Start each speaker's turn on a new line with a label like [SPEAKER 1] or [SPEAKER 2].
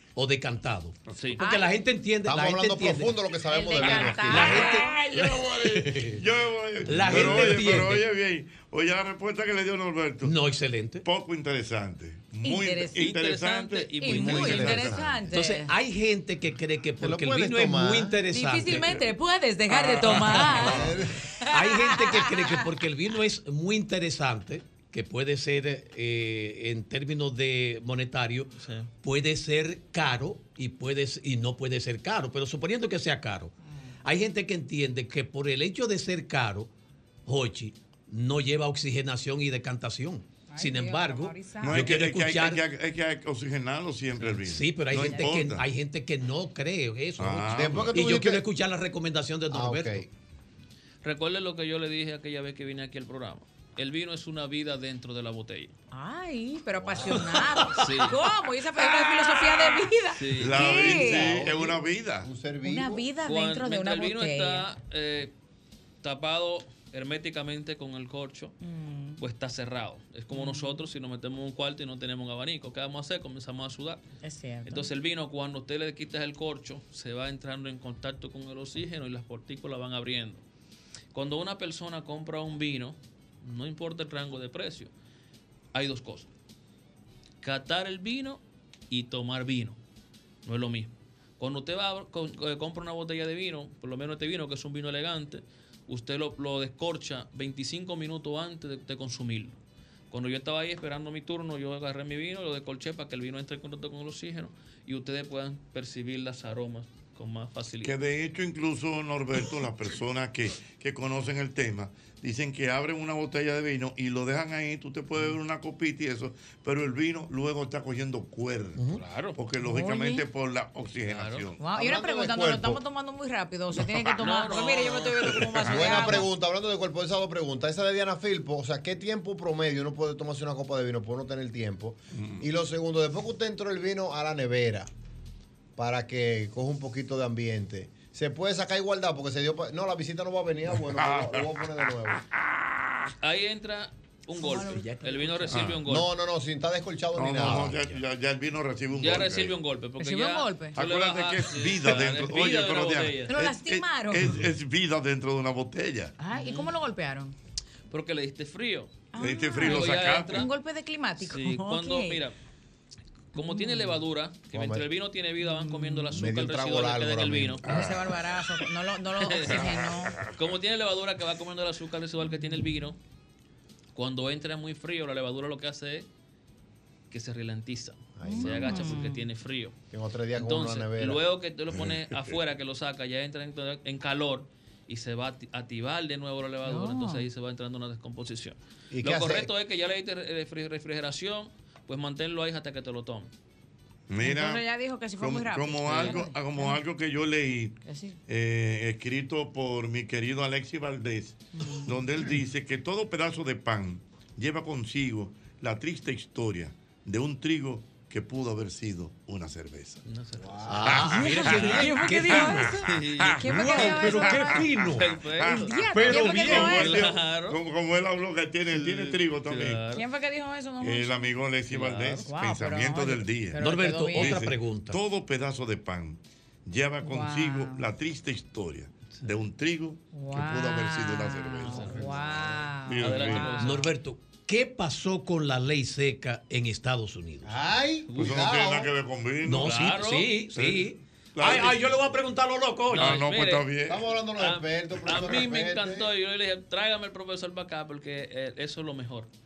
[SPEAKER 1] o decantado.
[SPEAKER 2] Sí.
[SPEAKER 1] Porque la gente entiende.
[SPEAKER 3] Estamos
[SPEAKER 1] la gente
[SPEAKER 3] hablando
[SPEAKER 1] entiende-
[SPEAKER 3] profundo lo que sabemos
[SPEAKER 1] El
[SPEAKER 3] de Venus.
[SPEAKER 1] decantado.
[SPEAKER 3] aquí.
[SPEAKER 1] La gente-
[SPEAKER 4] Yo me voy.
[SPEAKER 1] La
[SPEAKER 4] pero
[SPEAKER 1] gente
[SPEAKER 4] oye,
[SPEAKER 1] entiende.
[SPEAKER 4] Pero oye bien, oye la respuesta que le dio Norberto.
[SPEAKER 1] No, excelente.
[SPEAKER 4] Poco interesante. Muy
[SPEAKER 5] Interes-
[SPEAKER 4] interesante, y muy, interesante.
[SPEAKER 5] interesante.
[SPEAKER 1] Entonces, hay gente que cree que porque el
[SPEAKER 5] puedes
[SPEAKER 1] vino
[SPEAKER 5] tomar.
[SPEAKER 1] es muy interesante.
[SPEAKER 5] Difícilmente puedes dejar
[SPEAKER 1] Ah.
[SPEAKER 5] de tomar.
[SPEAKER 1] Hay gente que cree que porque el vino es muy interesante, que puede ser eh, en términos de monetario, puede ser caro y, puede, ser- y no puede ser caro, pero suponiendo que sea caro. Hay gente que entiende que por el hecho de ser caro, Hochi no lleva oxigenación y decantación. Sin embargo, yo
[SPEAKER 4] No, es que,
[SPEAKER 1] quiero
[SPEAKER 4] es que hay,
[SPEAKER 1] escuchar...
[SPEAKER 4] hay que, hay que- hay que oxigenarlo siempre el vino.
[SPEAKER 1] Sí, pero hay,
[SPEAKER 4] No
[SPEAKER 1] gente, que,
[SPEAKER 4] importa.
[SPEAKER 1] hay gente que no cree eso.
[SPEAKER 4] Ah,
[SPEAKER 1] Hochi.
[SPEAKER 4] Después que tú
[SPEAKER 1] y yo
[SPEAKER 4] dijiste-
[SPEAKER 1] quiero escuchar la recomendación de Norberto.
[SPEAKER 2] Recuerde lo que yo le dije aquella vez que vine aquí al programa. El vino es una vida dentro de la botella.
[SPEAKER 5] Ay, pero apasionado.
[SPEAKER 2] Sí.
[SPEAKER 5] ¿Cómo? Y esa es una filosofía de vida.
[SPEAKER 4] La
[SPEAKER 5] ¿Qué?
[SPEAKER 4] vida sí, es una vida.
[SPEAKER 3] Un ser
[SPEAKER 5] Una vida
[SPEAKER 2] Cuando-
[SPEAKER 5] dentro de una
[SPEAKER 2] mientras el vino
[SPEAKER 5] botella.
[SPEAKER 2] está eh, tapado herméticamente con el corcho, pues está cerrado. Es
[SPEAKER 5] Mm.
[SPEAKER 2] como nosotros si nos metemos en un cuarto y no tenemos un abanico. ¿Qué vamos a hacer? Comenzamos a sudar.
[SPEAKER 5] Es cierto.
[SPEAKER 2] Entonces el vino, cuando usted le quitas el corcho, se va entrando en contacto con el oxígeno y las partículas van abriendo. Cuando una persona compra un vino, no importa el rango de precio, hay dos cosas. Catar el vino y tomar vino. No es lo mismo. Cuando usted va a con- eh, compra una botella de vino, por lo menos este vino, que es un vino elegante, usted lo, lo descorcha 25 minutos antes de, de consumirlo. Cuando yo estaba ahí esperando mi turno, yo agarré mi vino, lo descorché para que el vino entre en contacto con el oxígeno y ustedes puedan percibir las aromas con más facilidad.
[SPEAKER 4] Que de hecho, incluso Norberto, las personas que, que conocen el tema, dicen que abren una botella de vino y lo dejan ahí, tú te puedes beber una copita y eso, pero el vino luego está cogiendo cuerda.
[SPEAKER 2] Claro.
[SPEAKER 4] Porque lógicamente por la oxigenación.
[SPEAKER 5] Wow, Y una pregunta, ¿no lo estamos tomando muy rápido? o ¿Se tiene que tomar? Porque mire, yo me estoy viendo como más
[SPEAKER 3] Ah, Buena pregunta, hablando de cuerpo, esas dos preguntas. Esa de Diana Filpo, o sea, ¿qué tiempo promedio uno puede tomarse una copa de vino por no tener tiempo?
[SPEAKER 4] Mm.
[SPEAKER 3] Y lo segundo, después que usted entró el vino a la nevera para que coja un poquito de ambiente, ¿se puede sacar igualdad? Porque se dio. pa- No, la visita no va a venir, ah, bueno, lo, lo voy a poner de nuevo.
[SPEAKER 2] Ahí entra un golpe. El vino recibe
[SPEAKER 4] Ah.
[SPEAKER 2] un golpe.
[SPEAKER 3] No, no, no, sin estar descolchado
[SPEAKER 4] No,
[SPEAKER 3] ni
[SPEAKER 4] no,
[SPEAKER 3] nada.
[SPEAKER 4] no, ya, ya- ya el vino recibe un
[SPEAKER 2] Ya
[SPEAKER 4] golpe.
[SPEAKER 2] recibe
[SPEAKER 4] ahí.
[SPEAKER 2] un golpe. Porque
[SPEAKER 5] Recibe
[SPEAKER 2] ya
[SPEAKER 5] un golpe.
[SPEAKER 2] tú le vas
[SPEAKER 4] Acuérdate
[SPEAKER 2] a-
[SPEAKER 4] que
[SPEAKER 2] sí,
[SPEAKER 4] es vida
[SPEAKER 2] claro,
[SPEAKER 4] dentro.
[SPEAKER 2] es vida
[SPEAKER 4] Oye,
[SPEAKER 2] de
[SPEAKER 4] pero
[SPEAKER 2] una
[SPEAKER 4] Diana,
[SPEAKER 2] botella.
[SPEAKER 5] Lo
[SPEAKER 4] es-
[SPEAKER 5] lastimaron.
[SPEAKER 4] Es, es vida dentro de una botella.
[SPEAKER 5] Ay, ¿y cómo lo golpearon?
[SPEAKER 2] Porque le diste frío.
[SPEAKER 4] Le diste Este frío y lo
[SPEAKER 5] Ah.
[SPEAKER 2] Luego ya
[SPEAKER 4] sacaste.
[SPEAKER 2] entra-
[SPEAKER 5] Un golpe de climático.
[SPEAKER 2] Sí, cuando,
[SPEAKER 5] Ok.
[SPEAKER 2] mira, como tiene
[SPEAKER 5] Mm.
[SPEAKER 2] levadura, que
[SPEAKER 3] Vamos a
[SPEAKER 2] mientras
[SPEAKER 3] ver.
[SPEAKER 2] el vino tiene vida van comiendo el
[SPEAKER 3] Me
[SPEAKER 2] azúcar,
[SPEAKER 3] dio
[SPEAKER 2] el
[SPEAKER 3] un trago
[SPEAKER 2] residuo que
[SPEAKER 3] largo
[SPEAKER 2] queda en el
[SPEAKER 3] ahora
[SPEAKER 2] vino.
[SPEAKER 3] mismo. Ah.
[SPEAKER 5] Ese barbarazo. No lo, no lo oxigenó.
[SPEAKER 2] Como tiene levadura que va comiendo el azúcar residual que tiene el vino, cuando entra muy frío, la levadura lo que hace es que se ralentiza, se
[SPEAKER 3] mamá.
[SPEAKER 2] agacha
[SPEAKER 5] Mm.
[SPEAKER 2] porque tiene frío.
[SPEAKER 3] Tengo tres días con una
[SPEAKER 2] Entonces,
[SPEAKER 3] nevera.
[SPEAKER 2] luego que tú lo pones afuera, que lo saca, ya entra en, en calor y se va a ati- activar de nuevo la levadura,
[SPEAKER 3] No.
[SPEAKER 2] entonces ahí se va entrando una descomposición.
[SPEAKER 3] ¿Y qué
[SPEAKER 2] Lo
[SPEAKER 3] hace?
[SPEAKER 2] correcto es que ya le diste re- refri- refrigeración, pues manténlo ahí hasta que te lo tomes.
[SPEAKER 4] Mira,
[SPEAKER 5] Entonces ella dijo que si fue
[SPEAKER 4] como,
[SPEAKER 5] muy rápido.
[SPEAKER 4] como algo, como algo que yo leí,
[SPEAKER 5] Que sí.
[SPEAKER 4] eh, escrito por mi querido Alexis Valdés,
[SPEAKER 1] Mm.
[SPEAKER 4] donde él dice que todo pedazo de pan lleva consigo la triste historia de un trigo que pudo haber sido una cerveza.
[SPEAKER 1] Ah, mira qué bien, ¿Quién fue qué que dijo fino. eso?
[SPEAKER 4] Sí.
[SPEAKER 1] ¿Quién fue que dijo
[SPEAKER 4] pero
[SPEAKER 1] eso?
[SPEAKER 4] qué fino.
[SPEAKER 1] Perfecto.
[SPEAKER 4] Ah,
[SPEAKER 1] Pero ¿quién fue que dijo
[SPEAKER 4] como
[SPEAKER 1] eso?
[SPEAKER 4] él- Como, como él habló que tiene, tiene trigo también.
[SPEAKER 5] ¿Quién fue que dijo eso? No,
[SPEAKER 4] El amigo Alexis Valdés,
[SPEAKER 5] Wow,
[SPEAKER 4] pensamiento
[SPEAKER 5] pero,
[SPEAKER 4] del día.
[SPEAKER 5] pero le Norberto, quedó bien. otra
[SPEAKER 1] pregunta.
[SPEAKER 4] Todo pedazo de pan lleva
[SPEAKER 5] Wow.
[SPEAKER 4] consigo la triste historia de un trigo que pudo haber sido una cerveza.
[SPEAKER 3] Ah,
[SPEAKER 4] Dios
[SPEAKER 1] Adelante,
[SPEAKER 4] mío.
[SPEAKER 1] profesor. Norberto, ¿qué pasó con la ley seca en Estados Unidos?
[SPEAKER 3] Ay,
[SPEAKER 4] Pues eso no tiene nada que ver con vino.
[SPEAKER 1] No, sí,
[SPEAKER 4] Claro.
[SPEAKER 1] sí, sí.
[SPEAKER 4] Claro.
[SPEAKER 1] Ay, ay, yo le voy a preguntar a los locos. oye.
[SPEAKER 4] Ah, no, pues está bien.
[SPEAKER 3] Estamos hablando de los
[SPEAKER 2] Ah,
[SPEAKER 3] expertos,
[SPEAKER 2] A
[SPEAKER 3] profesor
[SPEAKER 2] mí me
[SPEAKER 3] Rafete.
[SPEAKER 2] encantó. y Yo le dije, tráigame el profesor para acá porque eh, eso es lo mejor.